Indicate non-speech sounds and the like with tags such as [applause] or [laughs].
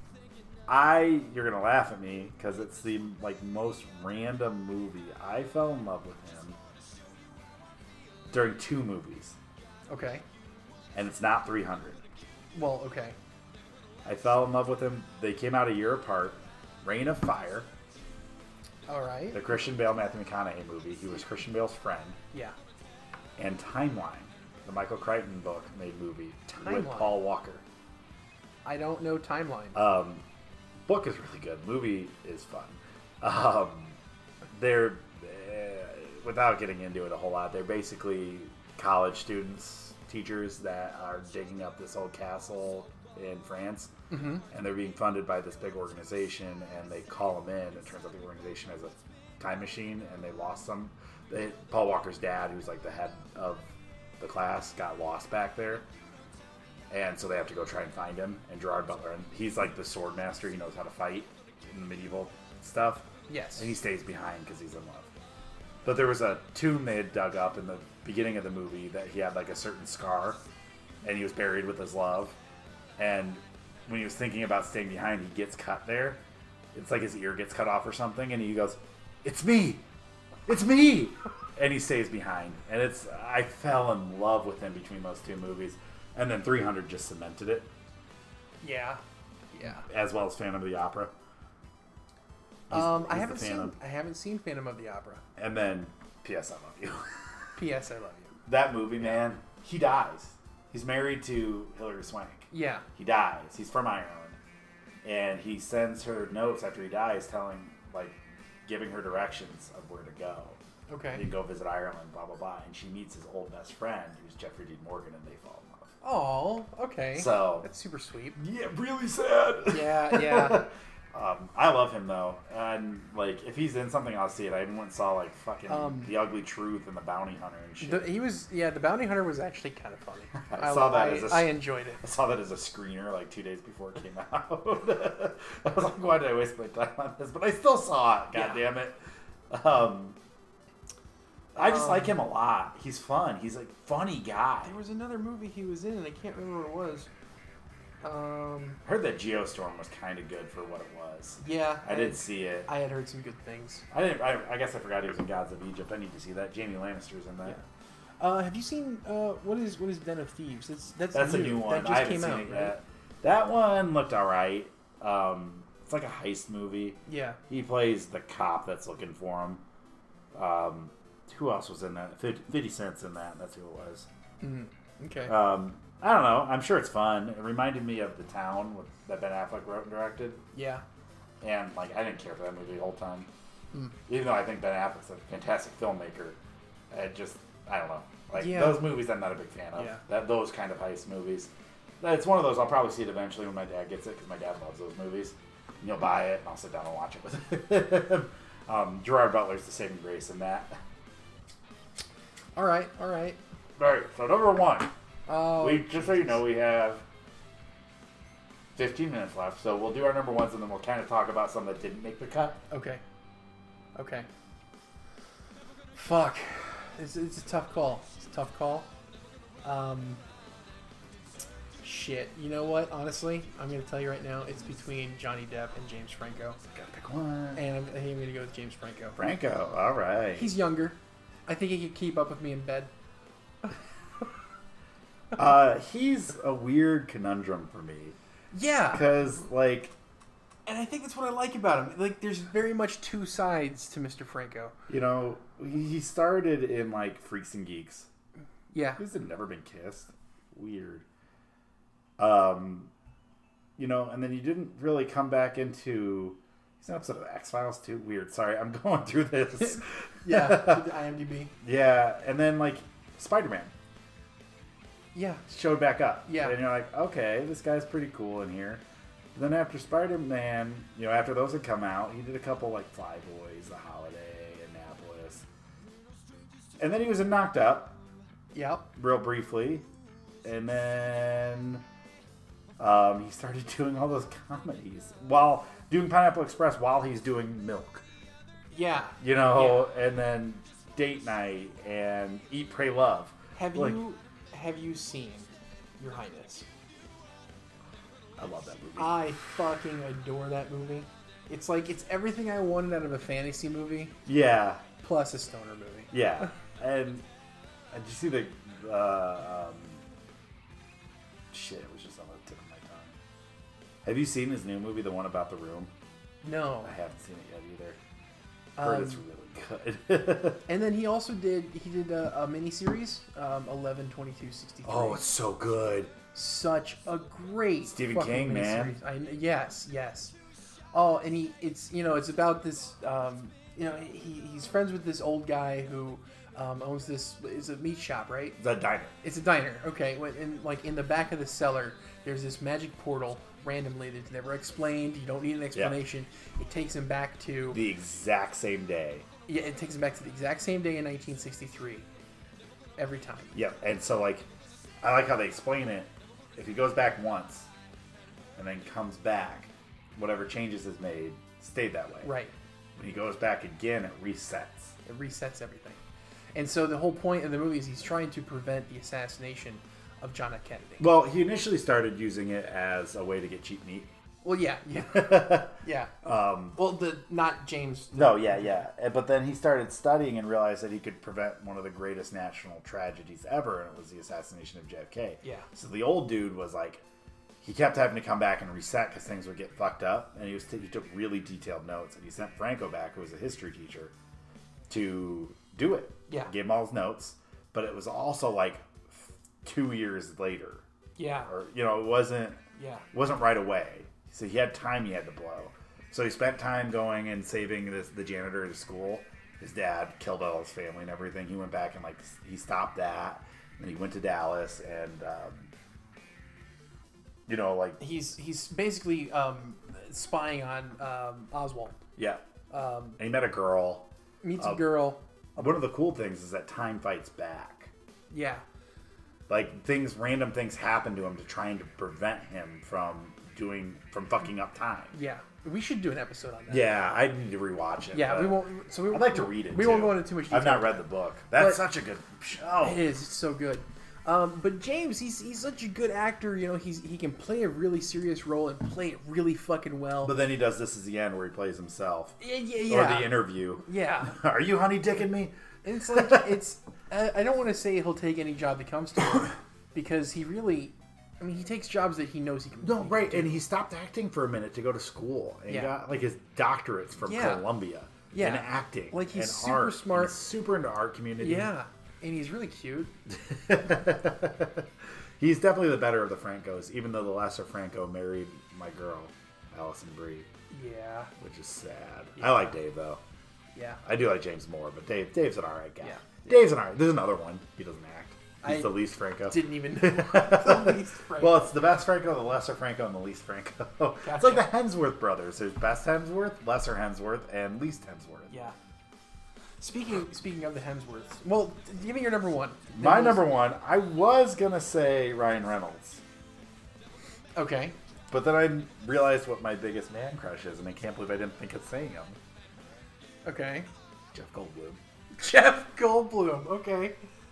I you're gonna laugh at me because it's the like most random movie. I fell in love with him during two movies, Okay. and it's not 300. Well, okay. I fell in love with him. They came out a year apart. Reign of Fire, All right. the Christian Bale Matthew McConaughey movie. He was Christian Bale's friend, Yeah. and Timeline, the Michael Crichton book made movie with Timeline. Paul Walker. I don't know timeline. Um, book is really good. Movie is fun. Um, they're uh, without getting into it a whole lot. They're basically college students, teachers that are digging up this old castle in France, and they're being funded by this big organization. And they call them in. It turns out the organization has a time machine, and they lost some. They, Paul Walker's dad, who's like the head of the class, got lost back there and so they have to go try and find him. And Gerard Butler, and he's like the sword master. He knows how to fight in the medieval stuff. yes. And he stays behind because he's in love. But there was a tomb they had dug up in the beginning of the movie that he had like a certain scar, and he was buried with his love. And when he was thinking about staying behind, he gets cut there. It's like his ear gets cut off or something, and he goes, "It's me, it's me," and he stays behind. And it's I fell in love with him between those two movies, and then 300 just cemented it yeah. Yeah. as well as Phantom of the Opera. He's- Um, I he's the haven't seen. Phantom. I haven't seen Phantom of the Opera. and then P.S. I love you. [laughs] P.S. I love you. that movie, man, he dies. He's married to Hilary Swank. Yeah. He dies. He's from Ireland. And he sends her notes after he dies telling, like, giving her directions of where to go. You Okay. go visit Ireland, blah, blah, blah. And she meets his old best friend, who's Jeffrey Dean Morgan, and they fall in love. Oh. Okay. So- that's super sweet. Yeah, really sad. Yeah. Yeah. [laughs] Um, I love him though, and like if he's in something, I'll see it. I even went and saw like fucking Um, The Ugly Truth and The Bounty Hunter and shit. The, he was, yeah. The bounty hunter was actually kind of funny. [laughs] I saw that as a s- I enjoyed it. I saw that as a screener like two days before it came [laughs] out. I was like, why did I waste my time on this? But I still saw it. God damn it. Um, I just like him a lot. He's fun. He's a funny guy. There was another movie he was in, and I can't remember what it was. Um, I heard that Geostorm was kind of good for what it was. yeah. I did see it. I had heard some good things. I didn't. I, I guess I forgot he was in Gods of Egypt. I need to see that. Jamie Lannister's in that. Uh, have you seen uh, what is what is Den of Thieves? That's that's, That's a new one. That just I haven't came seen out. it right? yet. That one looked all right. Um, it's like a heist movie. Yeah. He plays the cop that's looking for him. Um, who else was in that? Fif- Fifty Cent's in that. That's who it was. Okay. Um, I don't know. I'm sure it's fun. It reminded me of The Town with, that Ben Affleck wrote and directed, yeah. and like I didn't care for that movie the whole time. Even though I think Ben Affleck's a fantastic filmmaker, it just I don't know. Like Yeah. those movies, I'm not a big fan of. Yeah. That those kind of heist movies. It's one of those I'll probably see it eventually when my dad gets it because my dad loves those movies. And he'll buy it and I'll sit down and watch it with him. [laughs] um, Gerard Butler's the saving grace in that. All right. All right. All right, so number one. Oh. We just so you know, we have 15 minutes left, so we'll do our number ones and then we'll kind of talk about some that didn't make the cut. Okay. Okay. Fuck. It's, it's a tough call. It's a tough call. Um. Shit. You know what? Honestly, I'm gonna tell you right now. It's between Johnny Depp and James Franco, Gotta pick one. and I'm, I think I'm gonna go with James Franco. Franco, all right. He's younger. I think he could keep up with me in bed. uh, he's a weird conundrum for me Yeah. because, like, And I think that's what I like about him. Like, there's very much two sides to Mr. Franco. You know, he he started in like Freaks and Geeks. Yeah. He's never been kissed. Weird. Um, you know, and then he didn't really come back into. He's an episode of X Files too. Weird. Sorry, I'm [laughs] going through this. [laughs] Yeah. the IMDb. yeah, and then like Spider Man Yeah. showed back up. Yeah. and you're like, okay, this guy's pretty cool in here. Then after Spider Man, you know, after those had come out, he did a couple like Fly Boys, The Holiday, Annapolis, and then he was in Knocked Up. Yep. real briefly, and then um, he started [laughs] doing all those comedies while doing Pineapple Express while he's doing Milk, Yeah. you know, and then Date Night and Eat Pray Love. Have Like- you have you seen Your Highness? I love that movie. I fucking adore that movie. It's like it's everything I wanted out of a fantasy movie yeah, plus a stoner movie. yeah, and uh, did you see the uh, um, shit? It was just on the tip of my tongue. Have you seen his new movie, the one about the room? No. I haven't seen it yet either. Heard it's really good. [laughs] And then he also did he did a, a miniseries, um, 11, 22, 63. Oh, it's so good. such a great Stephen fucking King, man. miniseries. I, kn- yes, yes. Oh, and he it's you know it's about this um, you know he, he's friends with this old guy who um, owns this is a meat shop right? The diner. It's a diner, okay. when- And like in the back of the cellar, there's this magic portal randomly that's never explained. You don't need an explanation. It takes him back to The exact same day. yeah, it takes him back to the exact same day in 1963. Every time. Yep. And so, like, I like how they explain it. If he goes back once and then comes back, whatever changes is made stayed that way. Right. When he goes back again, it resets. It resets everything. And so the whole point of the movie is he's trying to prevent the assassination of John F. Kennedy. Well, he initially started using it as a way to get cheap meat. Well, yeah, yeah, [laughs] yeah. Um, well, the not James. No, yeah, yeah. Uh, But then he started studying and realized that he could prevent one of the greatest national tragedies ever, and it was the assassination of JFK. Yeah. So the old dude was like, he kept having to come back and reset because things would get fucked up, and he was t- he took really detailed notes, and he sent Franco back, who was a history teacher, to do it. Yeah. Give him all his notes, but it was also like two years later, Yeah, or you know, it wasn't yeah, wasn't right away. So he had time he had to blow. So he spent time going and saving this, the janitor at his school. His dad killed all his family and everything. He went back and like s- he stopped that. And he went to Dallas and um, you know like he's he's basically um, spying on um, Oswald. yeah. Um, and he met a girl. Meets Um, a girl. One of the cool things is that time fights back. Yeah, Like things, random things happen to him to trying to prevent him from doing from fucking up time. yeah. We should do an episode on that. Yeah, I need to rewatch it. yeah. We but- won't. So we, I'd like to read it. We too. won't go into too much detail. I've not read the book. But- That's such a good show. It is. It's so good. Um, but James, he's he's such a good actor. You know, he's he can play a really serious role and play it really fucking well. But then he does this is the end where he plays himself yeah, yeah, or yeah. the interview. [laughs] yeah. Are you honey dicking me? And it's like it's. I, I don't want to say he'll take any job that comes to him because he really. I mean, he takes jobs that he knows he can. No, right. And he stopped acting for a minute to go to school and Yeah. got like his doctorates from Yeah. Columbia. Yeah. And acting. Like, he's and super art, smart. and he's super into art community. Yeah, and he's really cute. He's definitely the better of the Francos, even though the lesser Franco married my girl, Allison Brie, Yeah, which is sad. I like Dave though. yeah. I do like James Moore, but Dave Dave's an alright guy. Yeah. Dave's an alright. There's another one. He doesn't act. He's I the least Franco. Didn't [laughs] even. know. The least Frank- Well, it's the best Franco, the lesser Franco, and the least Franco. [laughs] it's Gotcha. like the Hemsworth brothers. There's best Hemsworth, lesser Hemsworth, and least Hemsworth. yeah. Speaking speaking of the Hemsworths, well, give me your number one. Then My we'll- number one, I was gonna say Ryan Reynolds, Okay. but then I realized what my biggest man crush is, and I can't believe I didn't think of saying him. Okay. Jeff [laughs] Goldblum. Jeff Goldblum. Okay.